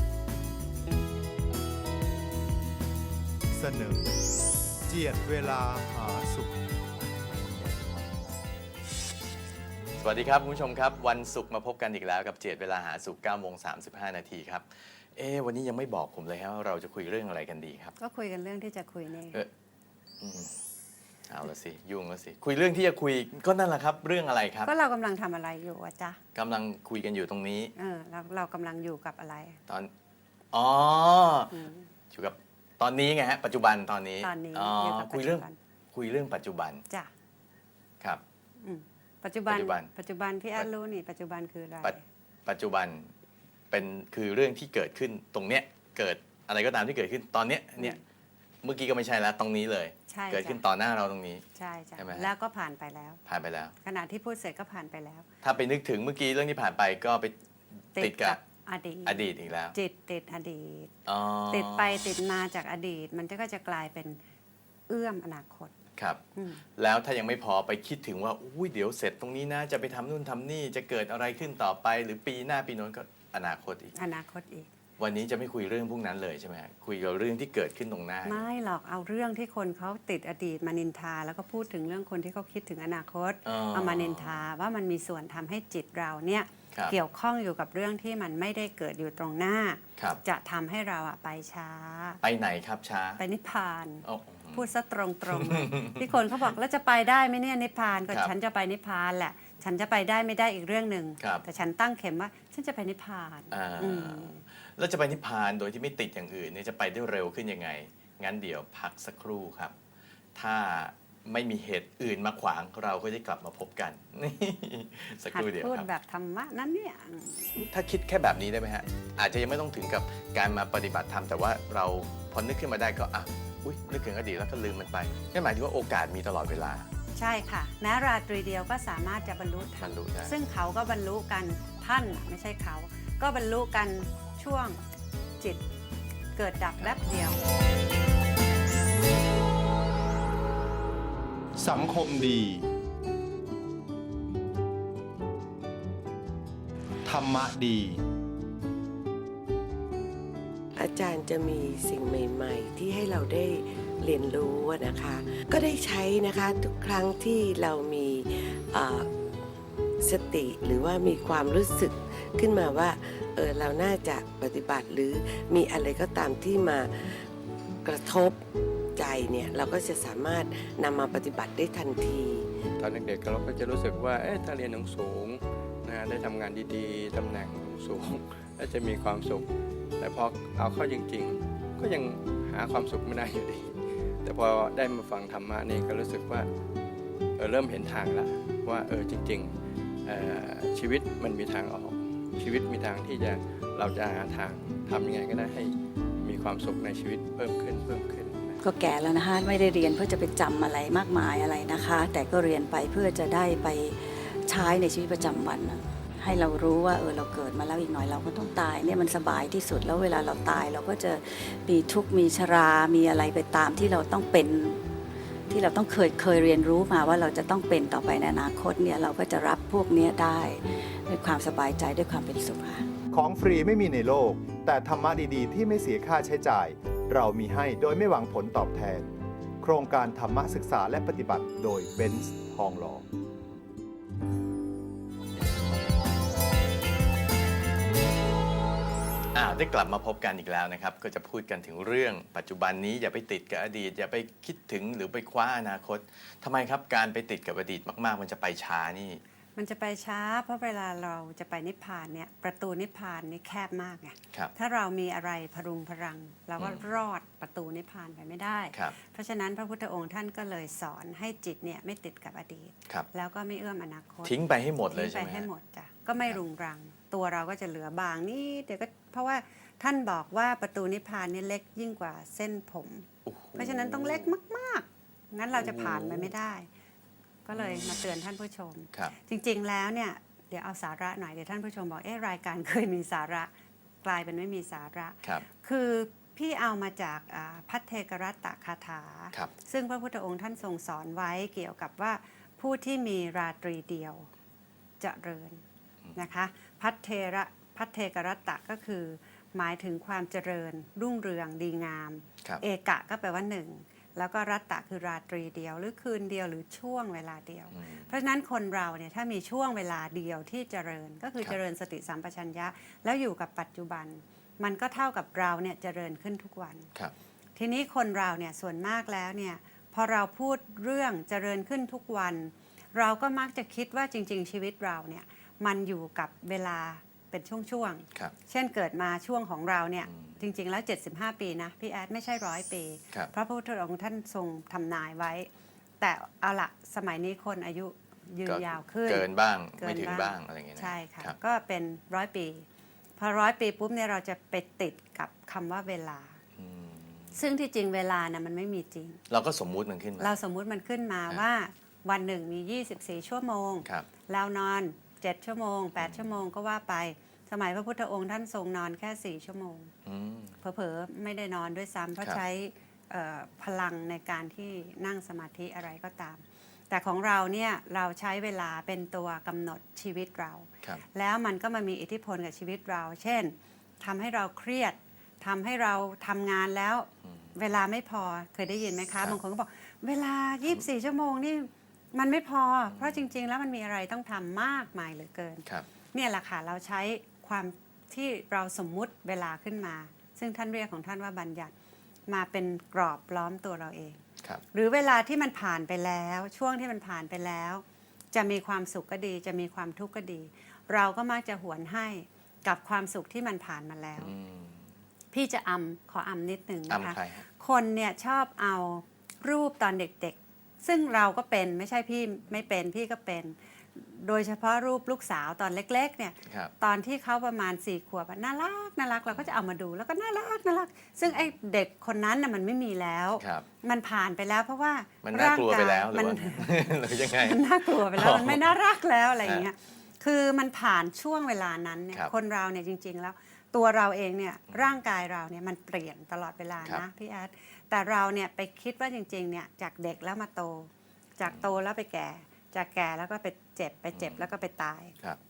เสนอเจียดเวลาหาสุข สวัสดีครับคุณผู้ชมครับ วันศุกร์มาพบกันอีกแล้วกับเจดเวลาหาสุข9โมง35 นาทีครับ เอ๊ะวันนี้ยังไม่บอกผมเลยครับว่าเราจะคุยเรื่องอะไรกันดีครับ ก็คุยกันเรื่องที่จะคุยนี่เอออืม เอาละสิ ยุ่งแล้วสิ คุยเรื่องที่จะคุยก็นั่นแหละครับ เรื่องอะไรครับก็เรากำลังทำอะไรอยู่อะจ๊ะกำลังคุยกันอยู่ตรงนี้ เออเราเรากำลังอยู่กับอะไรตอน อ๋ออืม อยู่กับตอนนี้ไงฮะ ปัจจุบันตอนนี้ตอนนี้อ๋ออยู่กับคุยเรื่องปัจจุบันคุยเรื่องปัจจุบันจ้ะครับ อืมปัจจุบันปัจจุบันปัจจุบันพี่แอดรู้นี่ ปัจจุบันคืออะไรปัจปัจจุบันเป็นคือเรื่องที่เกิดขึ้นตรงเนี้ยเกิดอะไรก็ตามที่เกิดขึ้นตอนเนี้ยเนี่ย เมื่อกี้ก็ไม่ใช่แล้วตรงนี้เลย ใช่เกิดขึ้นจ้ะต่อหน้าเราตรงนี้ ใช่จ้ะใช่ไหมฮะ แล้วก็ผ่านไปแล้ว ผ่านไปแล้ว ขณะที่พูดเสร็จก็ผ่านไปแล้ว ถ้าไปนึกถึงเมื่อกี้เรื่องที่ผ่านไปก็ไปติดกับอดีตอดีตอีกแล้วจิตติดอดีต อ๋อติดไปติดมาจากอดีต มันก็จะกลายเป็นเอื้อมอนาคตครับ อืมแล้วถ้ายังไม่พอไปคิดถึงว่าอุ้ยเดี๋ยวเสร็จตรงนี้นะจะไปทำนู่นทำนี่จะเกิดอะไรขึ้นต่อไป หรือปีหน้าปีโน้นก็อนาคตอีก อนาคตอีก วันนี้จะไม่คุยเรื่องพวกนั้นเลยใช่ไหมฮะคุยกับเรื่องที่เกิดขึ้นตรงหน้า ไม่หรอกเอาเรื่องที่คนเขาติดอดีตมานินทา แล้วก็พูดถึงเรื่องคนที่เขาคิดถึงอนาคตอ๋อเอามานินทาว่ามันมีส่วนทำให้จิตเราเนี่ยครับ เกี่ยวข้องอยู่กับเรื่องที่มันไม่ได้เกิดอยู่ตรงหน้า ครับ จะทำให้เราอะไปช้า ไปไหนครับช้าไปนิพพาน โอ้พูดซะตรงๆเลยที่คนเขาบอกแล้วจะไปได้ไหมเนี่ยนิพพานก็ครับฉันจะไปนิพพานแหละ ฉันจะไปได้ไม่ได้อีกเรื่องหนึ่งครับ แต่ฉันตั้งเข็มว่า ฉันจะไปนิพพานอ่าอืม แล้วจะไปนิพพานโดยที่ไม่ติดอย่างอื่นเนี่ยจะไปได้เร็วขึ้นยังไง งั้นเดี๋ยวพักสักครู่ครับ ถ้าไม่มีเหตุอื่นมาขวางเราก็จะกลับมาพบกันนี่สักคหัดรู่เดียวพูดครับ แบบธรรมะนั้นเนี่ยอืมถ้าคิดแค่แบบนี้ได้ไหมฮะ อาจจะยังไม่ต้องถึงกับการมาปฏิบัติธรรมแต่ว่าเราพอนึกขึ้นมาได้ก็อะอุ้ยนึกถึงอดีตแล้วก็ลืมมันไปนั่นหมายถึงว่าโอกาสมีตลอดเวลา ใช่ค่ะแม้ราตรีเดียวก็สามารถจะบรรลุธรบรรมรลุได้ ซึ่งเขาก็บรรลุกันท่านน่ะไม่ใช่เขา ก็บรรลุกัน ช่วงจิตเกิดดับแวบเดียว สังคมดี ธรรมะดี อาจารย์จะมีสิ่งใหม่ ๆ ที่ให้เราได้เรียนรู้อะนะคะ ก็ได้ใช้นะคะทุกครั้งที่เรามีเอ่อสติหรือว่ามีความรู้สึก ขึ้นมาว่าเออเราน่าจะปฏิบัติหรือมีอะไรก็ตามที่มากระทบใจเนี่ยเราก็จะสามารถนำมาปฏิบัติได้ทันทีตอนเด็กๆเราก็จะรู้สึกว่าเอ๊ะถ้าเรียนหนังสูงนะได้ทำงานดีๆตำแหน่งสูงแล้วจะมีความสุข แต่พอเอาเข้าจริง ๆ ก็ยังหาความสุขไม่ได้อยู่ดี แต่พอได้มาฟังธรรมะนี่ก็รู้สึกว่าเออเริ่มเห็นทางล้วว่าเออจริงๆชีวิตมันมีทางออก ชีวิตมีทางที่จะเราจะหาทางทำยังไงก็ได้ให้มีความสุขในชีวิตเพิ่มขึ้นเพิ่มขึ้นก็แก่แล้วนะคะไม่ได้เรียนเพื่อจะไปจำอะไรมากมายอะไรนะคะ แต่ก็เรียนไปเพื่อจะได้ไปใช้ในชีวิตประจำวันน่ะให้เรารู้ว่าเออเราเกิดมาแล้วอีกหน่อยเราก็ต้องตายเนี่ยมันสบายที่สุดแล้วเวลาเราตายเราก็จะมีทุกข์มีชรา มีอะไรไปตามที่เราต้องเป็น ที่เราต้องเคยเคยเรียนรู้มาว่าเราจะต้องเป็นต่อไปในอนาคตเนี่ยเราก็จะรับพวกนี้ได้ด้วยความสบายใจด้วยความเป็นสุขค่ะของฟรีไม่มีในโลก แต่ธรรมะดีๆ ที่ไม่เสียค่าใช้จ่าย เรามีให้โดยไม่หวังผลตอบแทน โครงการธรรมะศึกษาและปฏิบัติโดยเบนซ์ทองหล่อ อ่าได้กลับมาพบกันอีกแล้วนะครับ ก็จะพูดกันถึงเรื่องปัจจุบันนี้อย่าไปติดกับอดีต อย่าไปคิดถึงหรือไปคว้าอนาคตทำไมครับการไปติดกับอดีตมากๆ มันจะไปช้านี่ มันจะไปช้า เพราะเวลาเราจะไปนิพพานเนี่ยประตูนิพพานนี่แคบมากไงครับ ถ้าเรามีอะไรพรุงพรัง เราก็อืม รอดประตูนิพพานไปไม่ได้ ครับเพราะฉะนั้นพระพุทธองค์ท่านก็เลยสอนให้จิตเนี่ยไม่ติดกับอดีต ครับ แล้วก็ไม่เอื้อมอนาคตทิ้งไปให้หมดเลยทิ้งใช่ไปไหมให้ฮะ หมดจ้ะก็ไม่รุงรัง ตัวเราก็จะเหลือบางนี่เดี๋ยวก็ เพราะว่าท่านบอกว่าประตูนิพพานนี่เล็กยิ่งกว่าเส้นผม โอ้โห เพราะฉะนั้นต้องเล็กมากๆ งั้นเราจะผ่านไปไม่ได้ ก็เลยมาเตือนท่านผู้ชม ครับ จริงๆ แล้วเนี่ยเดี๋ยวเอาสาระหน่อยเดี๋ยวท่านผู้ชมบอกเอ๊ะรายการเคยมีสาระกลายเป็นไม่มีสาระ ครับ คือพี่เอามาจากอ่าพัทเทกรัตตคาถา ครับ ซึ่งพระพุทธองค์ท่านทรงสอนไว้เกี่ยวกับว่าผู้ที่มีราตรีเดียวเจริญนะคะ พัทเทระ พัทเทกรัตตะก็คือ หมายถึงความเจริญ รุ่งเรืองดีงาม ครับ เอกะก็แปลว่าหนึ่งแล้วก็รัตตะคือราตรีเดียวหรือคืนเดียวหรือช่วงเวลาเดียว อืม เพราะฉะนั้นคนเราเนี่ยถ้ามีช่วงเวลาเดียวที่เจริญก็คือครับ เจริญสติสัมปชัญญะ แล้วอยู่กับปัจจุบัน มันก็เท่ากับเราเนี่ยเจริญขึ้นทุกวัน ครับ ทีนี้คนเราเนี่ยส่วนมากแล้วเนี่ยพอเราพูดเรื่องเจริญขึ้นทุกวัน เราก็มักจะคิดว่าจริง ๆ ชีวิตเราเนี่ยมันอยู่กับเวลา เป็นช่วงครับ ๆ เช่นเกิดมาช่วงของเราเนี่ยอืมจริง ๆ แล้ว 75 ปีนะพี่แอดไม่ใช่ร้อยปี ครับพระพุทธองค์ท่านทรงทำนายไว้ แต่เอาละสมัยนี้คนอายุยืนก็ ยาวขึ้น เกินบ้างเกินไม่ถึงบ้างบ้าง อะไรอย่างเงี้ยนใช่ค่ะ รับ ก็เป็นร้อยปี พอร้อยปีปุ๊บเนี่ยเราจะไปติดกับคำว่าเวลา อืมซึ่งที่จริงเวลานะมันไม่มีจริง เราก็สมมุติมันขึ้นมา เราสมมุติมันขึ้นมาครับว่าวันหนึ่งมี 24 ชั่วโมง ครับ เรานอน 7 ชั่วโมง 8 ชั่วโมงก็ว่าไป สมัยพระพุทธองค์ท่านทรงนอนแค่ 4 ชั่วโมง อืม เผลอๆ ไม่ได้นอนด้วยซ้ำเพราะครับใช้เอ่อพลังในการที่นั่งสมาธิอะไรก็ตาม แต่ของเราเนี่ยเราใช้เวลาเป็นตัวกำหนดชีวิตเรา ครับ แล้วมันก็มามีอิทธิพลกับชีวิตเรา เช่นทำให้เราเครียดทำให้เราทำงานแล้ว อืม เวลาไม่พอเคยได้ยินไหมครัคะบ บางคนก็บอก เวลา 24 ชั่วโมงนี่ มันไม่พอ เพราะจริง ๆ แล้วมันมีอะไรต้องทำมากมายเหลือเกินครับ เนี่ยแหละค่ะเราใช้ความที่เราสมมุติเวลาขึ้นมา ซึ่งท่านเรียกของท่านว่าบัญญัติมาเป็นกรอบล้อมตัวเราเองครับหรือเวลาที่มันผ่านไปแล้ว ช่วงที่มันผ่านไปแล้ว จะมีความสุขก็ดี จะมีความทุกข์ก็ดี เราก็มักจะหวนให้กับความสุขที่มันผ่านมาแล้วอืมพี่จะอำขออำนิดหนึ่งนะคะอำใครฮะคนเนี่ยชอบเอารูปตอนเด็กๆ ซึ่งเราก็เป็นไม่ใช่พี่ไม่เป็นพี่ก็เป็น โดยเฉพาะรูปลูกสาวตอนเล็กๆเนี่ยครับ ตอนที่เขาประมาณสี่ขวบอะน่ารักน่ารักเราก็จะเอามาดูแล้วก็น่ารักน่ารัก ซึ่งไอ้เด็กคนนั้นน่ะมันไม่มีแล้ว ครับ มันผ่านไปแล้วเพราะว่ามันน่ากลัวไปแล้วหรือมันว่า หรือยังไง มันน่ากลัวไปแล้วอ๋อมันไม่น่ารักแล้วอะไรอย่างเงี้ย คือมันผ่านช่วงเวลานั้นเนี่ย ครับคนเราเนี่ยจริง ๆ แล้ว ตัวเราเองเนี่ยร่างกายเราเนี่ยมันเปลี่ยนตลอดเวลาครับนะพี่แอด แต่เราเนี่ยไปคิดว่าจริงๆเนี่ยจากเด็กแล้วมาโต จากโตแล้วไปแก่ จากแก่แล้วก็ไปเจ็บไปเจ็บแล้วก็ไปตาย ครับ